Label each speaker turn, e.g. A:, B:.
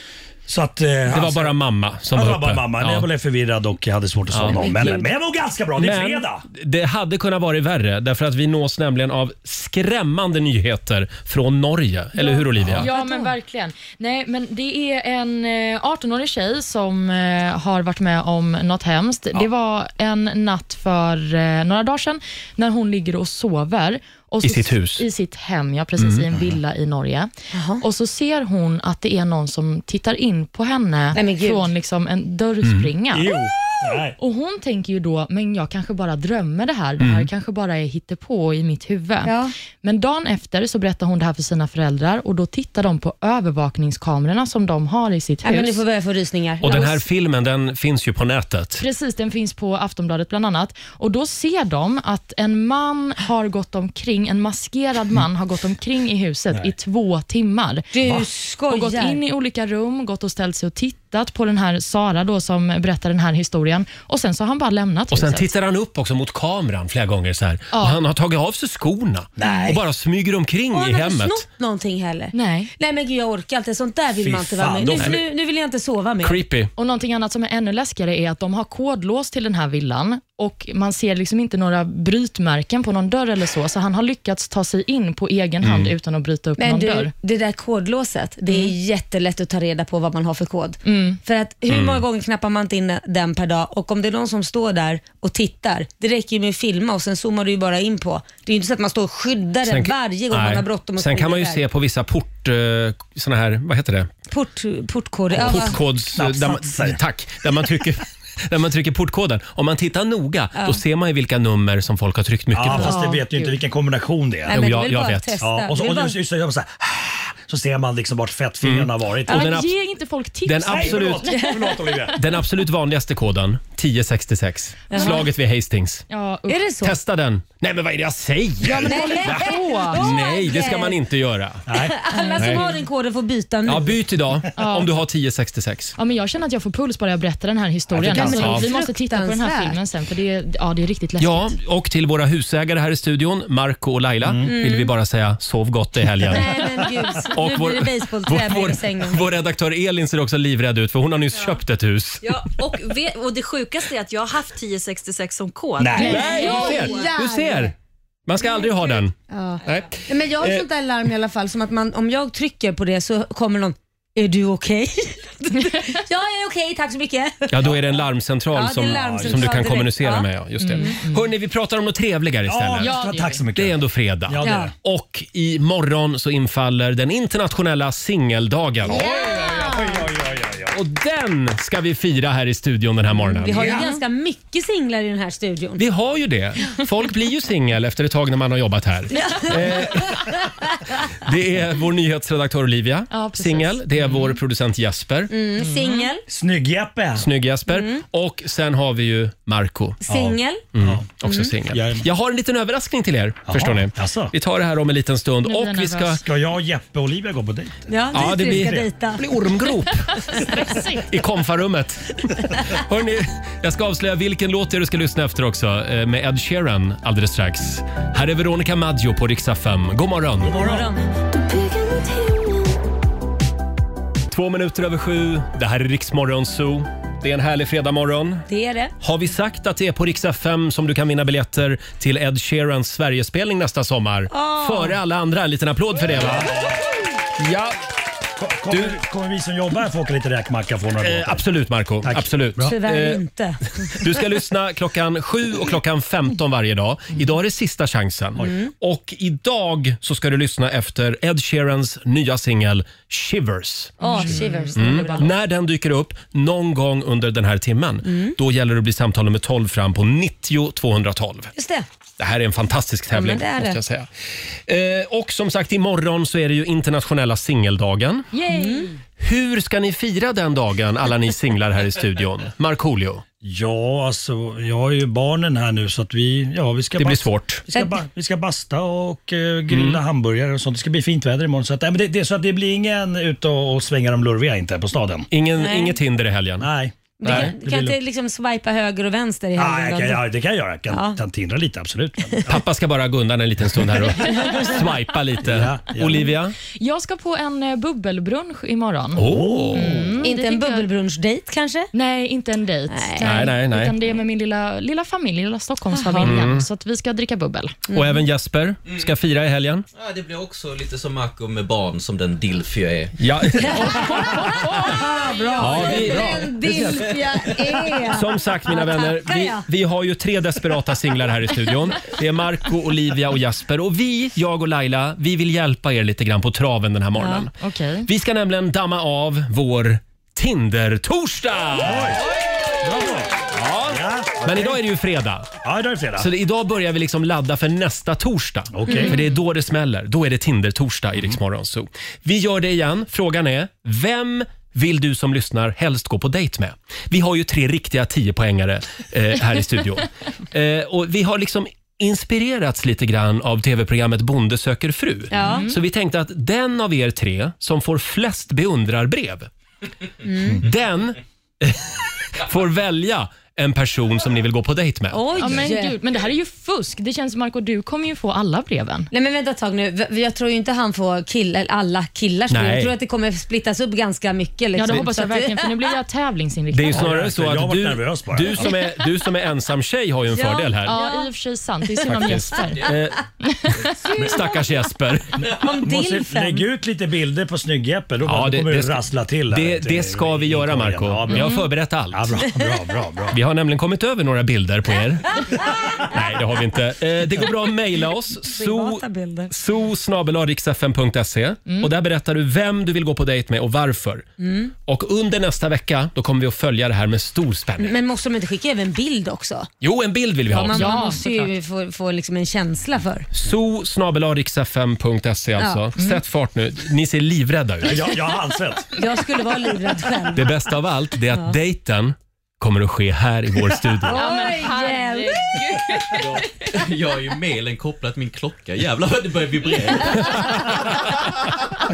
A: Så att, eh,
B: Det var bara mamma som
A: Ja,
B: var
A: det
B: uppe.
A: var bara mamma. Jag var lite förvirrad och jag hade svårt att
B: Ja.
A: somna om. Men,
C: Gud.
A: men jag mår ganska bra. Det är
B: Men
A: fredag.
B: det hade kunnat vara värre därför att vi nås nämligen av skrämmande nyheter från Norge. Eller hur Olivia?
D: Ja, men verkligen. Nej, men det är en eh, 18-årig tjej som eh, har varit med om något hemskt. Det var en natt för eh, några dagar sedan när hon ligger och sover. Och
B: I
D: så-
B: sitt hus? Mm.
D: I sitt hem, ja. Precis, i en villa i Norge. Och så ser hon att det är någon som tittar in på henne
C: Nej, men gud.
D: från liksom en dörrspringa.
B: Mm.
A: Nej.
D: Och Hon tänker ju då, men jag kanske bara drömmer det här. Det här
B: Mm.
D: kanske bara är hittepå i mitt huvud.
C: Ja.
D: Men dagen efter så berättar hon det här för sina föräldrar och då tittar de på övervakningskamerorna som de har i sitt
C: Nej, men nu
D: hus.
C: får börja få rysningar.
B: Och den här filmen den finns ju på nätet.
D: Precis, den finns på Aftonbladet bland annat. Och Då ser de att en man har gått omkring, en maskerad man har gått omkring i huset i två timmar.
C: Du
D: och gått in
C: skojar.
D: i olika rum, gått och ställt sig och tittat på den här Sara då som berättar den här historien och sen så har han bara lämnat
B: Och sen
D: huset.
B: tittar han upp också mot kameran flera gånger så här. Och han har tagit av sig skorna och bara smyger omkring
C: Och han
B: i
C: har inte
B: hemmet.
C: snott någonting heller.
D: Nej.
C: Nej men gud jag orkar inte. Sånt där vill
A: Fy
C: man inte vara
A: fan,
C: med
A: de-
C: nu, nu, nu vill jag inte sova med.
B: Creepy.
D: Och Någonting annat som är ännu läskigare är att de har kodlås till den här villan och man ser liksom inte några brytmärken på någon dörr eller så, så han har lyckats ta sig in på egen
B: Mm.
D: hand utan att bryta upp
C: Men
D: någon
C: du,
D: dörr.
C: det där kodlåset, det är jättelätt att ta reda på vad man har för kod. För att hur
B: Mm.
C: många gånger knappar man inte in den per dag och om det är någon som står där och tittar, det räcker ju med att filma och sen zoomar du ju bara in på. Det är ju inte så att man står och skyddar den varje gång
B: nej.
C: man har bråttom. och
B: Sen kan
C: kommer
B: man ju
C: iväg.
B: se på vissa port, eh, såna här, vad heter det?
C: Port, portkod. Ja, va?
B: Portkods... eh, Där man, Mm,
A: Knappsatser.
B: tack! Där man trycker... Där man trycker portkoden. Om man tittar noga, då ser man ju vilka nummer som folk har tryckt mycket
A: Ja,
B: på.
A: fast det vet ju inte vilken kombination det är.
C: Nej, men
B: Jo,
C: du vill
B: jag- jag
C: bara
B: vet.
C: testa.
A: Ja, och
C: Du
A: så,
C: vill
A: och
C: bara-
A: just, just, det, så, här, så ser man liksom vart fettfingrarna har varit.
D: Ja,
B: den
D: men
B: abs-
D: ge inte folk tips.
B: Den Mm. absolut,
A: Nej, förlåt, förlåt Olivia.
B: den absolut vanligaste koden, 1066. Slaget vid Hastings.
D: Ja,
C: Är
D: usch.
C: det så?
B: Testa den. Nej, men vad är det jag säger? Nej, det ska man inte göra.
C: Alla
B: Nej.
C: som har den koden får byta nu.
B: Ja, byt idag om du har 1066.
D: Ja, men jag känner att jag får puls bara jag berättar den här historien.
B: Ja, det
D: alltså,
B: kan jag
D: vi
B: ta.
D: måste titta på den här
C: Fruktansvärt.
D: filmen sen, för det är, ja, det är riktigt läskigt.
B: Ja, och till våra husägare här i studion, Marco och Laila, vill vi bara säga sov gott i helgen.
C: Nej men gud,
B: Och
C: nu blir det basebollträ
B: vår,
C: bredvid sängen.
B: vår redaktör Elin ser också livrädd ut för hon har nyss köpt ett hus.
E: Ja, och, ve- och det sjukaste är att jag har haft 1066 som kod.
A: Nej.
B: Du ser, du ser! Man ska aldrig ha den. Nej.
C: Nej, Men jag har ett sånt där larm i alla fall, som att man, om jag trycker på det så kommer någon är du okej? ja, jag är okej, tack så mycket.
B: Ja, då är det en larmcentral,
C: Ja, det är
B: som,
C: larmcentral
B: som du kan
C: direkt.
B: kommunicera
C: Ja.
B: med. Ja, just det. Hörrni, vi pratar om något trevligare
A: Ja,
B: istället.
A: ja, tack så mycket.
B: Det är ändå fredag.
A: Ja, det är det.
B: Och imorgon så infaller den internationella singeldagen. Och den ska vi fira här i studion den här morgonen.
C: Vi har ju ganska mycket singlar i den här studion.
B: Vi har ju det. Folk blir ju singel efter ett tag när man har jobbat här. Eh, Det är vår nyhetsredaktör Olivia,
D: Ja, precis.
B: singel. Det är vår producent Jesper,
C: Mm. Singel,
A: Snygg-Jeppe.
B: snygg Jesper. Och sen har vi ju Marco
C: singel.
B: Mm. Också singel.
A: Jajamän.
B: Jag har en liten överraskning till er. förstår ni?
A: jaså.
B: Vi tar det här om en liten stund.
D: blir
B: Och
D: jag
B: vi ska
D: nervös.
A: Ska jag och Jeppe och Olivia gå på dejt?
C: Ja,
B: Ja,
C: dit
B: det
C: vi
B: blir-
C: ska dejta.
B: bli ormgrop
D: Stressigt.
B: i konfarummet. Hörrni, jag ska avslöja vilken låt det är du ska lyssna efter också eh, med Ed Sheeran alldeles strax. Här är Veronica Maggio på riksdag 5. God morgon! Två minuter över sju. Det här är Riksmorgon Zoo. Det är en härlig fredagmorgon.
C: Det är det.
B: Har vi sagt att det är på Rix FM som du kan vinna biljetter till Ed Sheerans Sverigespelning nästa sommar? Före alla andra. En liten applåd för det va? Ja.
A: Kommer, kommer vi som jobbar här få åka lite räkmacka få några
B: Eh, absolut Marco, absolut.
C: Tyvärr
B: Eh,
C: inte.
B: Du ska lyssna klockan 7 och klockan 15 varje dag. Idag är det sista chansen.
C: Mm.
B: Och idag så ska du lyssna efter Ed Sheerans nya singel Shivers.
C: Åh, shivers.
B: Mm.
C: underbart.
B: När den dyker upp någon gång under den här timmen,
C: Mm.
B: då gäller det att bli samtal nummer 12 fram på 90 212.
C: Just det.
B: Det här är en fantastisk tävling,
C: Ja, men det är
B: måste jag säga. Eh, och som sagt, imorgon så är det ju internationella singeldagen.
D: Yay!
C: Mm.
B: Hur ska ni fira den dagen, alla ni singlar här i studion? Markoolio?
A: Ja, alltså jag har ju barnen här nu så att vi, ja vi ska
B: Det blir
A: bast-
B: svårt.
A: Vi ska, ba- vi ska basta och eh, grilla
B: Mm.
A: hamburgare och sånt. Det ska bli fint väder imorgon. Så att, nej, men det, det, är så att det blir ingen ut och, och svänga de lurviga inte på staden.
B: Ingen,
C: Nej. inget
B: hinder i helgen?
A: Nej.
C: Du kan, du kan inte liksom swipa höger och vänster i
A: Nej, jag
C: helgen?
A: kan,
C: då?
A: Ah, ja, det kan jag göra. Jag kan, kan tindra lite, absolut.
B: Pappa ska bara gå undan en liten stund här och swipa lite. Olivia?
D: Jag ska på en eh, bubbelbrunch imorgon.
B: Åh.
A: Mm.
D: inte en bubbelbrunch-dejt kanske? Nej, inte en dejt.
B: Nej, nej, nej.
D: Utan det är med min lilla, lilla familj, lilla Stockholmsfamiljen.
B: Mm.
D: Så att vi ska dricka bubbel.
C: Mm.
B: Och även Jesper ska fira i helgen.
F: Ja, det blir också lite som Marco med barn som den DILF jag är.
B: Ja.
C: Bra.
B: Ja, vi-
C: Den dilf jag är.
B: Som sagt mina
C: Ja,
B: vänner,
C: tackar
B: vi,
C: jag.
B: vi har ju tre desperata singlar här i studion. Det är Marco, Olivia och Jasper. Och vi, jag och Laila, vi vill hjälpa er lite grann på traven den här morgonen.
D: Ja, okej.
B: Vi ska nämligen damma av vår Tinder-torsdag! Ja. Men idag är det ju fredag.
A: Ja, idag är det fredag.
B: Så det, idag börjar vi liksom ladda för nästa torsdag.
A: Okej.
B: För det är då det smäller. Då är det Tinder-torsdag i
C: Mm.
B: Rix Morgon Zoo. Vi gör det igen. Frågan är, vem vill du som lyssnar helst gå på dejt med? Vi har ju tre riktiga tiopoängare eh, här i studion. Eh, och vi har liksom inspirerats lite grann av tv-programmet Bonde söker fru.
C: Ja. Mm.
B: Så vi tänkte att den av er tre som får flest beundrarbrev,
C: Mm.
B: den får välja en person som ni vill gå på dejt med.
D: Ja, men, gud, men det här är ju fusk. Det känns som Marco, du kommer ju få alla breven.
C: Nej men vänta ett tag nu. V- Jag tror ju inte han får kill, eller alla killars
B: Nej.
C: brev. Jag tror att det kommer splittas upp ganska mycket. Liksom.
B: Ja, det hoppas jag
C: Så att-
D: verkligen, för nu blir jag tävlingsinriktad.
B: Det är ju snarare så
A: Jag har
B: att
A: varit
B: du,
A: nervös bara.
B: du, som är, du som är ensam tjej har ju en fördel här.
D: Ja, i och för sig sant. Det är synd om
B: Faktiskt.
D: Jesper.
B: Eh, Stackars Jesper.
A: Du måste lägga ut lite bilder på snygg-Jeppe, då ja, det, kommer det
B: ska-
A: rassla till. här
B: Det,
A: till-
B: det ska vi göra Marco.
A: Ja, bra.
B: Vi har förberett allt.
A: Ja, bra, bra, bra, bra.
B: Vi har nämligen kommit över några bilder på er. Nej, det har vi inte. Eh, Det går bra att mejla oss. So,
C: Privata bilder.
B: so och där berättar du vem du vill gå på dejt med och varför.
C: Mm.
B: Och under nästa vecka då kommer vi att följa det här med stor spänning.
C: Men måste de inte skicka över en bild också?
B: Jo, en bild vill vi ha
C: Mm. man,
B: också.
C: man måste ju få, få liksom en känsla för.
B: so alltså.
C: Ja. Mm.
B: Sätt fart nu. Ni ser livrädda ut.
A: Jag, jag har handsvett.
C: Jag skulle vara livrädd själv.
B: Det bästa av allt det är att
C: Ja.
B: dejten kommer att ske här i vår studio.
C: Ja, men
E: Oj,
C: herregud.
F: Jag har ju mailen kopplat till min klocka. Jävlar vad det börjar vibrera.